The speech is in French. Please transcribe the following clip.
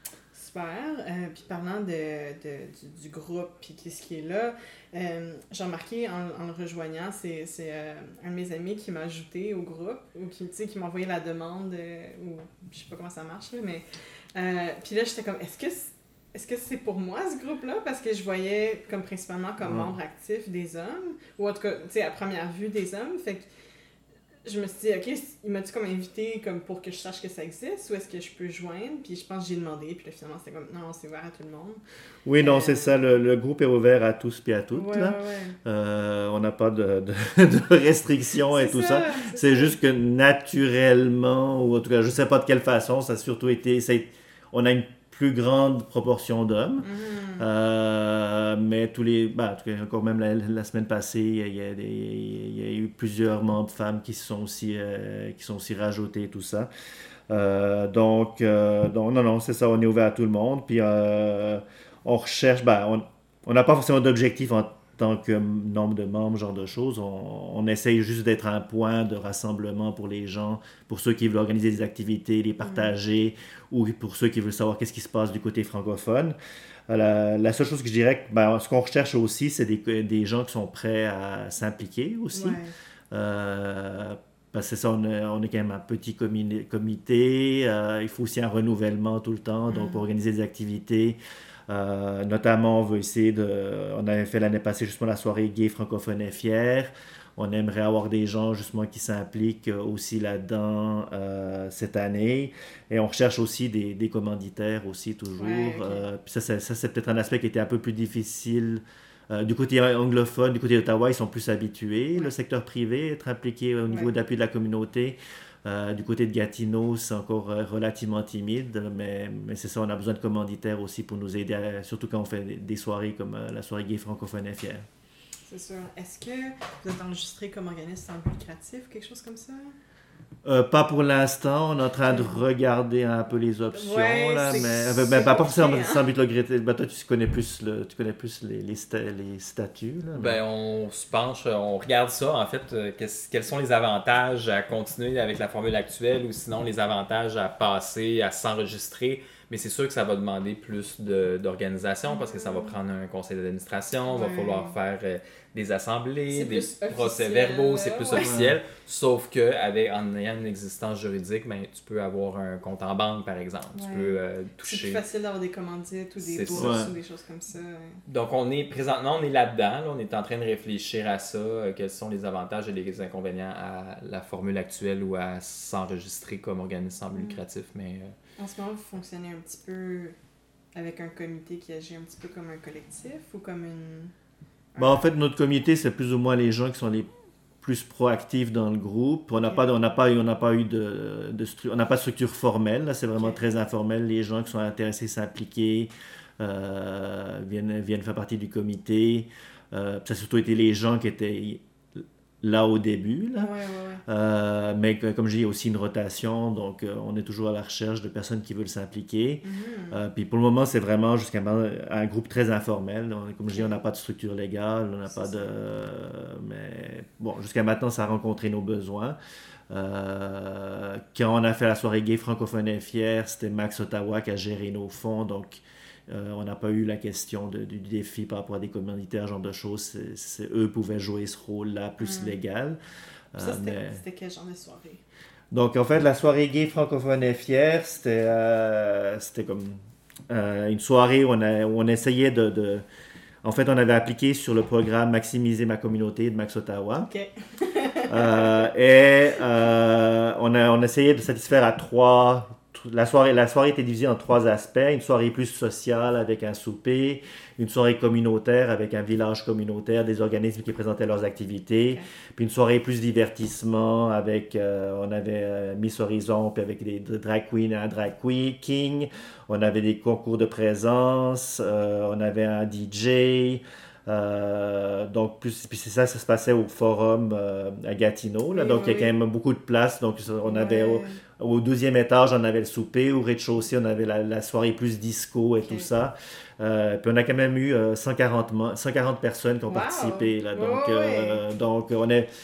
Super. Euh, puis parlant de, de- du, du groupe, puis qu'est-ce qui est là, euh, j'ai remarqué en, en le rejoignant, c'est c'est, un de mes amis qui m'a ajouté au groupe, ou qui, tu sais, qui m'a envoyé la demande, ou je sais pas comment ça marche, là, mais. puis là, j'étais comme, est-ce que c'est- est-ce que c'est pour moi ce groupe-là? Parce que je voyais comme principalement comme Ouais. membre actif des hommes, ou en tout cas, tu sais, à première vue des hommes. Fait que je me suis dit, OK, il m'a-tu comme invité comme pour que je sache que ça existe ou est-ce que je peux joindre? Puis je pense que j'ai demandé, puis là, finalement, c'était comme, non, c'est ouvert à tout le monde. Oui, non, Euh, c'est ça. Le, le groupe est ouvert à tous puis à toutes. ouais, là. ouais, ouais. Euh, on n'a pas de, de, de restrictions et tout ça. c'est C'est ça. juste que naturellement, ou en tout cas, je sais pas de quelle façon, ça a surtout été. ça on a une plus grande proportion d'hommes. Mhm. Euh, mais tous les. bah, en tout cas, encore même la, la semaine passée, il y, a des, il y a eu plusieurs membres femmes qui se sont aussi, euh, qui sont aussi rajoutés, tout ça. Euh, donc, euh, donc, non, non, c'est ça, on est ouvert à tout le monde. Puis, on recherche. bah, on on n'a pas forcément d'objectif en tant que nombre de membres, genre de choses. On, on essaye juste d'être un point de rassemblement pour les gens, pour ceux qui veulent organiser des activités, les partager, ou pour ceux qui veulent savoir qu'est-ce qui se passe du côté francophone. Euh, La, la seule chose que je dirais, ben, ce qu'on recherche aussi, c'est des, des gens qui sont prêts à s'impliquer aussi. Ouais. Euh, parce que ça, on est, on est quand même un petit comité. euh, il faut aussi un renouvellement tout le temps, donc Mhm. pour organiser des activités. Euh, notamment, on veut essayer de. On avait fait l'année passée justement la soirée gay francophone et fier. On aimerait avoir des gens justement qui s'impliquent aussi là-dedans euh, cette année. Et on recherche aussi des, des commanditaires aussi toujours. Ouais. Euh, puis ça, ça, ça, c'est peut-être un aspect qui était un peu plus difficile. Du côté anglophone, du côté d'Ottawa, ils sont plus habitués, le secteur privé, être impliqué au niveau Ouais. d'appui de la communauté. Euh, du côté de Gatineau, c'est encore euh, relativement timide, mais, mais c'est ça, on a besoin de commanditaires aussi pour nous aider, à- surtout quand on fait des, soirées comme euh, la soirée gay francophone fière. C'est sûr. Est-ce que vous êtes enregistré comme organisme sans lucratif, quelque chose comme ça? Euh, pas pour l'instant, on est en train de regarder un peu les options, Ouais, là, c'est- mais euh, c'est ben, pas forcément compliqué, sans but lucratif. Ben, toi, tu connais plus, le, tu connais plus les, les, sta- les statuts. Là, mais- Ben, on se penche, on regarde ça, en fait, euh, quels sont les avantages à continuer avec la formule actuelle ou sinon les avantages à passer, à s'enregistrer. Mais c'est sûr que ça va demander plus de- d'organisation parce que ça va prendre un conseil d'administration, il va falloir faire euh, des assemblées, des procès-verbaux, c'est plus ouais. officiel. Sauf que avec, en ayant une existence juridique, ben, tu peux avoir un compte en banque, par exemple. Tu peux euh, C'est plus toucher. facile d'avoir des commandites ou des bourses ou des choses comme ça. Donc, on est présentement, on est là-dedans. là. on est en train de réfléchir à ça. euh, quels sont les avantages et les inconvénients à la formule actuelle ou à s'enregistrer comme organisme sans but Mm. lucratif. Mais euh, En ce moment, vous fonctionnez un petit peu avec un comité qui agit un petit peu comme un collectif ou comme une. Ben, en fait, notre comité, c'est plus ou moins les gens qui sont les plus proactifs dans le groupe. On n'a pas, on pas, on pas eu de, de on n'a pas de structure formelle. là. C'est vraiment très informel. Les gens qui sont intéressés, s'impliquer, euh, viennent, viennent faire partie du comité. ça a surtout été les gens qui étaient là au début. Là. Euh, mais comme je dis, il y a aussi une rotation, donc euh, on est toujours à la recherche de personnes qui veulent s'impliquer. Mhm. Euh, puis pour le moment, c'est vraiment jusqu'à un groupe très informel. comme je dis, on n'a pas de structure légale, on n'a pas de. Mais bon, jusqu'à maintenant, ça a rencontré nos besoins. quand on a fait la soirée gay francophone et fier, c'était Max Ottawa qui a géré nos fonds, donc euh, on n'a pas eu la question du défi par rapport à des commanditaires, genre de choses. C'est, eux pouvaient jouer ce rôle-là plus légal. Ça, euh, c'était, quel genre de soirée? Donc, en fait, la soirée gay francophone et fière, c'était, euh, comme une soirée où on, a, où on essayait de, En fait, on avait appliqué sur le programme Maximiser ma communauté de Max Ottawa. OK. et on, a, on essayait de satisfaire à trois la soirée, la soirée était divisée en trois aspects. Une soirée plus sociale avec un souper, une soirée communautaire avec un village communautaire, des organismes qui présentaient leurs activités, puis une soirée plus divertissement avec, euh, on avait euh, Miss Horizon, puis avec des drag queens et un drag queen, king. On avait des concours de présence, euh, on avait un DJ. donc, plus, puis c'est ça, ça se passait au forum à Gatineau. Là, donc, il y a quand même beaucoup de place. Donc, on avait au deuxième étage, on avait le souper. Au rez-de-chaussée, on avait la, soirée plus disco et tout ça. Euh, puis on a quand même eu 140, euh, 140 personnes qui ont participé. Là. Donc, euh, donc, on est...